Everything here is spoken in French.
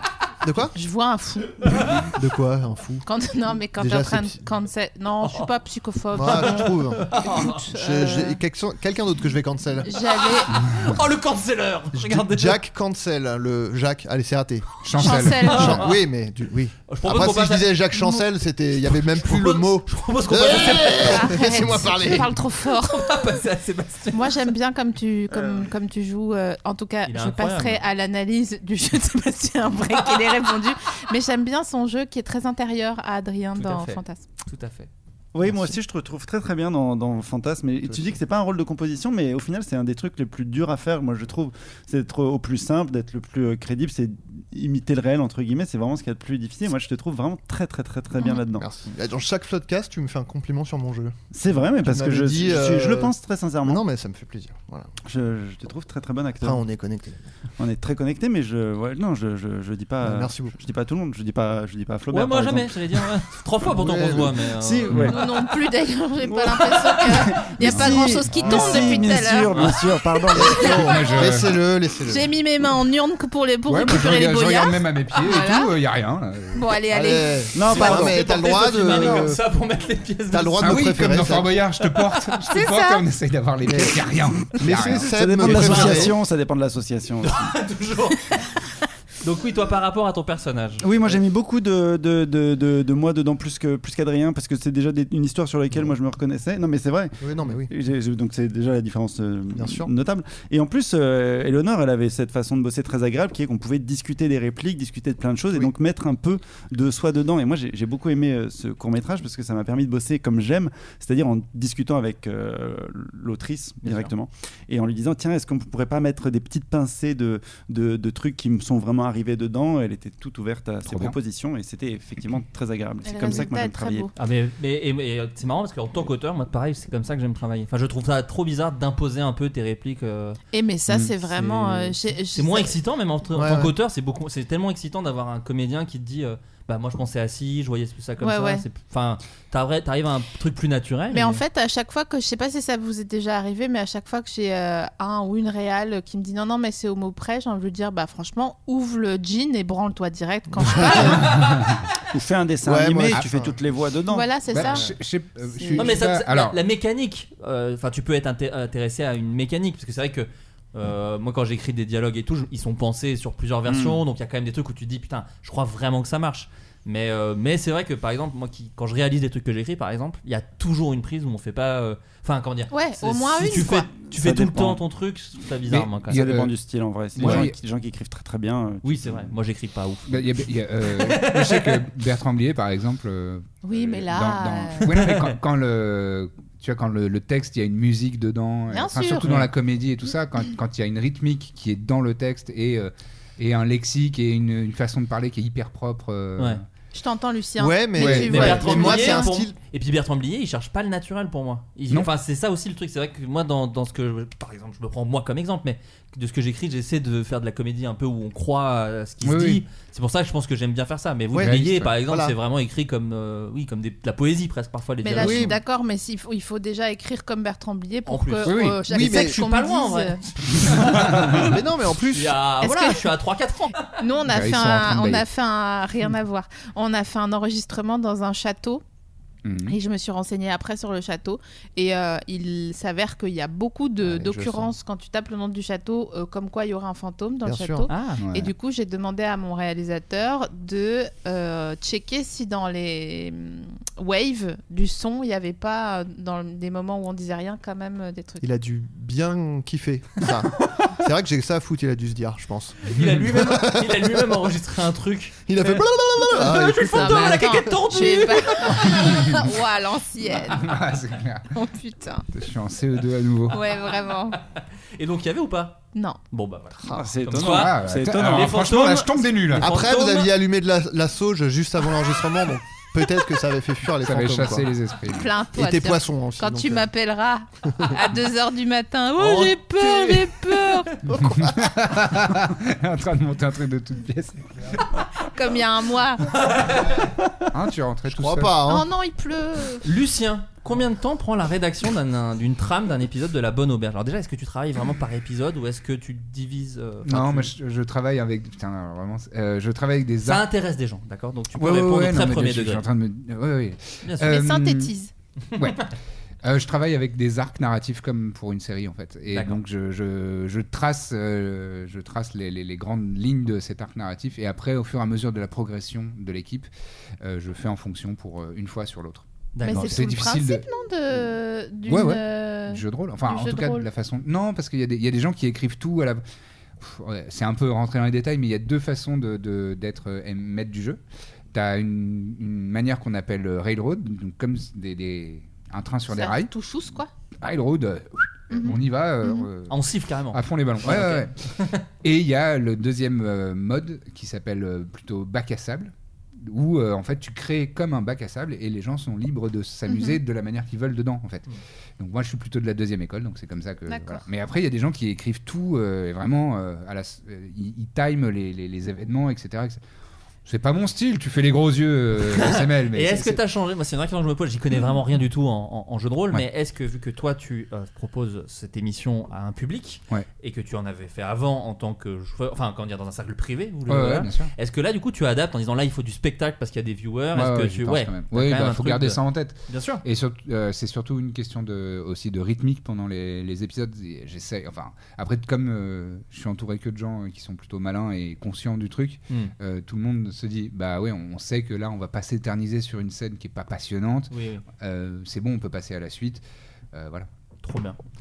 De quoi Je vois un fou. De quoi un fou Quand, non, mais quand t'es Déjà, en train c'est de psy- cancel. Non, je suis pas psychophobe. Moi, Ah, Non. je trouve. Écoute, Je- euh, j'ai quelqu'un quelqu'un d'autre que je vais cancel. j'allais. Oh, le canceleur Regardez. Jack cancel hein, le Jacques allez c'est raté Chancel. Chancel. Chan- oui mais tu- oui Je propose après qu'on si je passe à- disais Jacques Chancel c'était il y avait même plus le mot Je propose qu'on passe à- Arrête, laissez-moi parler. Tu parles trop fort. on va Eh passer à Sébastien. Moi, j'aime bien comme tu, comme, comme tu joues. euh, en tout cas, Il est je incroyable. passerai à l'analyse du jeu de Sébastien Bré qu'il ait répondu. Mais j'aime bien son jeu qui est très intérieur à Adrien Tout à dans fait. Fantasme. Tout à fait. Oui, moi aussi, je te retrouve très très bien dans, dans Fantasme. Et tu dis que c'est pas un rôle de composition, mais au final, c'est un des trucs les plus durs à faire. Moi, je trouve, c'est d'être au plus simple, d'être le plus euh, crédible, c'est imiter le réel entre guillemets. C'est vraiment ce qu'il y a de plus difficile. Moi, je te trouve vraiment très très très très bien Mhm. là-dedans. Merci. dans chaque podcast tu me fais un compliment sur mon jeu C'est vrai, mais Tu parce que m'avais je, dit, je- je- je euh, le pense très sincèrement. non mais ça me fait plaisir voilà Je, je te trouve très très bon acteur. après on est connecté on est très connectés, mais je, ouais, non, je, je, je dis pas. Bah, Euh, merci beaucoup Euh, Je dis pas à tout le monde. Je dis pas, je dis pas à Flaubert. Ouais, moi par jamais, exemple. j'allais dire. ouais. Trois fois pourtant Ouais, qu'on se voit, mais. euh, Si, ouais. Nous non plus, d'ailleurs, j'ai pas l'impression qu'il n'y a pas grand chose qui Mais tombe Ah, si, depuis tout à Bien sûr, l'heure. bien sûr. Pardon. Moi, je- laissez-le laissez-le J'ai mis mes mains en urne que pour, les, pour Ouais, moi, je, récupérer les regarde, je boyards. regarde même à mes pieds Voilà. Ah, et tout, il n'y a rien. Euh, là. Bon, allez, allez. Allez. Non, si, pardon. on mais s'est t'as le porté droit Sophie Marie de- euh, comme ça pour mettre les pièces. T'as le droit de Ah me oui, comme préférer dans ça. Fort Boyard, je te porte, je C'est te porte ça. et on essaye d'avoir les pièces, il n'y a rien. Y a laissez rien. Bah, Ça Seb dépend me de préférer l'association. Ça dépend de l'association. Ah, toujours. Donc oui, toi par rapport à ton personnage. Oui, moi j'ai mis beaucoup de, de, de, de, de moi dedans plus que plus qu'Adrien parce que c'est déjà des- une histoire sur laquelle moi je me reconnaissais. Non, mais c'est vrai. oui non mais oui J'ai- j'ai- Donc c'est déjà la différence euh, Bien sûr. notable. Et en plus, euh, Eleanor, elle avait cette façon de bosser très agréable qui est qu'on pouvait discuter des répliques, discuter de plein de choses et Oui. donc mettre un peu de soi dedans. Et moi, j'ai j'ai beaucoup aimé euh, ce court métrage parce que ça m'a permis de bosser comme j'aime, c'est-à-dire en discutant avec euh, l'autrice Bien directement et en lui disant tiens, est-ce qu'on pourrait pas mettre des petites pincées de, de, de trucs qui me sont vraiment arrivés dedans Elle était toute ouverte à ses bien. propositions et c'était effectivement très agréable. Et C'est le comme ça que moi résultat j'aime travailler. est très beau. Ah mais, mais- et- et, euh, c'est marrant parce qu'en tant qu'auteur, moi pareil, c'est comme ça que j'aime travailler. Enfin, je trouve ça trop bizarre d'imposer un peu tes répliques. euh, Et mais ça, Mm. c'est vraiment. euh, j'ai- c'est j'ai- c'est moins excitant même en, en Ouais, tant ouais. qu'auteur, c'est beaucoup, c'est tellement excitant d'avoir un comédien qui te dit, euh, bah moi je pensais assis, je voyais ça comme Ouais, ça. ouais. c'est- Enfin, t'arri- t'arrives à un truc plus naturel. Mais en fait, à chaque fois que je sais pas si ça vous est déjà arrivé, mais à chaque fois que j'ai euh, un ou une réale qui me dit non non mais c'est au mot près, j'ai envie de lui dire bah franchement ouvre le jean et branle-toi direct quand je parle. Ou fais un dessin Ouais, moi, animé, je- tu fais toutes les voix dedans. voilà c'est Bah, ça. je- je sais- euh, je suis- Non, je mais suis ça- pas- ça- la- alors, la, mécanique, euh, enfin, tu peux être inté- intéressé à une mécanique, parce que c'est vrai que euh, moi, quand j'écris des dialogues et tout, je- ils sont pensés sur plusieurs versions, donc il y a quand même des trucs où tu te dis, putain, je crois vraiment que ça marche. Mais, euh, mais c'est vrai que par exemple, moi, qui, quand je réalise des trucs que j'écris, par exemple, il y a toujours une prise où on fait pas. euh, Enfin, comment dire Ouais, c'est- au moins si une Tu quoi. fais, tu Ça fais tout le dépend. temps ton truc, je trouve ça bizarre, Mais moi, quand il y Ça a- même. dépend euh, du style en vrai. C'est ouais. des, gens, qui- des gens qui écrivent très très bien. euh, Oui, c'est vrai, moi, j'écris pas ouf. bah, y a- y a, euh, je sais que Bertrand Blier, par exemple. euh, Oui, euh, mais là, dans- dans- Ouais, non, mais quand, quand le. Tu vois, quand le, le texte, il y a une musique dedans, Bien euh, enfin, sûr. surtout dans la comédie et tout ça, quand quand il y a une rythmique qui est dans le texte et, euh, et un lexique et une, une façon de parler qui est hyper propre. euh, Ouais. Je t'entends Lucien. ouais mais, Ouais, tu Mais vois. Bertrand mais moi Blier, c'est un pour- style Et puis Bertrand Blier, il cherche pas le naturel pour moi. Il- Non. Enfin, c'est ça aussi le truc. C'est vrai que moi, dans, dans ce que. je- par exemple, je me prends moi comme exemple, mais de ce que j'écris, j'essaie de faire de la comédie un peu où on croit à ce qui se Oui, dit. oui. C'est pour ça que je pense que j'aime bien faire ça. Mais vous, Ouais, Blier, réaliste, par exemple, Voilà. c'est vraiment écrit comme. euh, oui, comme des- de la poésie presque parfois, les Mais là dialogues. je suis Oui. d'accord mais s'il faut- il faut déjà écrire comme Bertrand Blier En pour plus. que Oui, oui. euh, Oui, j'accepte mais je suis qu'on pas me loin, en dise, vrai. euh, mais non mais en Il plus y a- Est-ce voilà, que- je suis à 3-4 ans. euh, Nous, on a Ils fait sont en un, train de on a bailler. fait un, rien à voir. On a fait un enregistrement dans un château Mhm. Et je me suis renseignée après sur le château. Et euh, il s'avère qu'il y a beaucoup je de- d'occurrences quand tu tapes le nom du château, euh, comme quoi il y aura un fantôme dans Bien le sûr. château. Ah, ouais. Et du coup, j'ai demandé à mon réalisateur de euh, checker si dans les hum, waves du son, il n'y avait pas, euh, dans des moments où on disait rien, quand même euh, des trucs. Il a dû bien kiffer ça. c'est vrai que j'ai que ça à foutre, il a dû se dire, je pense. Il a lui-même il a lui-même enregistré un truc. Il a fait blablabla. Ah, Je suis le écoute, fantôme ah, à la mais attends, caquette tordue. j'ai pas- Ouah, l'ancienne. Ah, c'est clair. Oh putain. Je suis en CE2 à nouveau. Ouais, vraiment. Et donc il y avait ou pas Non. Bon bah voilà. c'est Comme étonnant. quoi, Ah, ouais. c'est Attends, étonnant. alors, Les franchement, là, je fantômes- tombe des nuls. Les Après, vous fantômes- aviez allumé de la, la sauge juste avant l'enregistrement, donc peut-être que ça avait fait fuir les Ça fantômes. avait chassé quoi. les esprits. Plein toi. Et tes tiens. poissons aussi. Quand donc, tu euh, m'appelleras à 2h du matin, oh, Oh, j'ai peur, t'es- j'ai peur. en train de monter un truc de toute pièce. Comme il y a un mois. Hein, tu es rentré Je tout crois seul. pas, hein. Oh non, il pleut. Lucien, combien de temps prend la rédaction d'un- un- d'une trame d'un épisode de La Bonne Auberge Alors déjà, est-ce que tu travailles vraiment par épisode ou est-ce que tu divises euh, enfin, Non, tu- mais je, je travaille avec. Putain, alors, vraiment. euh, je travaille avec des ça arts. intéresse des gens, d'accord Donc tu peux Ouais, ouais, répondre ouais, au non, très mais premier je- je suis degré. en train de me- ouais, ouais. Bien sûr. Mais Euh, synthétise. Ouais. Euh, je travaille avec des arcs narratifs comme pour une série en fait. Et D'accord. donc je, je- je trace, euh, je trace les, les- les grandes lignes de cet arc narratif et après au fur et à mesure de la progression de l'équipe, euh, je fais en fonction pour euh, une fois sur l'autre. Mais D'accord. c'est c'est tout le difficile de- principe, non de... d'une, Ouais, ouais. euh, jeu de rôle. Enfin, du en jeu tout de cas, rôle. de la façon. Non, parce qu'il y, a des- il y a des gens qui écrivent tout à la. Pff, ouais, C'est un peu rentré dans les détails, mais il y a deux façons de- de- d'être de, maître du jeu. T'as une, une manière qu'on appelle euh, railroad, donc comme des, des- un train sur des ça rails. Touchousse, quoi. Mhm. Railroad, euh, on y va. euh, euh, Ah, On siffle carrément. à fond les ballons. Ouais, Ouais, ok. ouais, ouais. Et il y a le deuxième euh, mode qui s'appelle euh, plutôt bac à sable, où euh, en fait tu crées comme un bac à sable et les gens sont libres de s'amuser de la manière qu'ils veulent dedans en fait. Mhm. Donc moi je suis plutôt de la deuxième école, donc c'est comme ça que. D'accord. voilà. Mais après il y a des gens qui écrivent tout euh, et vraiment euh, à la, s- euh, ils, ils timent les, les- les événements etc. etc. C'est pas mon style, tu fais les gros yeux, euh, SML. Mais Et c'est- est-ce que c'est- Mm-hmm. t'as changé Moi, c'est une vraie question que je me pose. J'y connais vraiment rien du tout en, en- en jeu de rôle, Ouais. mais est-ce que vu que toi tu euh, proposes cette émission à un public Ouais. et que tu en avais fait avant en tant que joueur, enfin comment dire dans un cercle privé, vous le- Ouais, ouais, voilà. bien sûr. est-ce que là du coup tu adaptes en disant là il faut du spectacle parce qu'il y a des viewers Ouais, Est-ce que ouais, tu j'y pense ouais quand même. t'as Ouais, quand même bah, un faut truc garder de- ça en tête. Bien sûr. Et sur- euh, c'est surtout une question de, aussi de rythmique pendant les, les épisodes. Et J'essaie, enfin, après, comme euh, je suis entouré que de gens euh, qui sont plutôt malins et conscients du truc, Hmm. euh, tout le monde se dit bah ouais, on sait que là, on va pas s'éterniser sur une scène qui est pas passionnante. Oui, oui. Euh, c'est bon, on peut passer à la suite. Euh, voilà. Trop bien.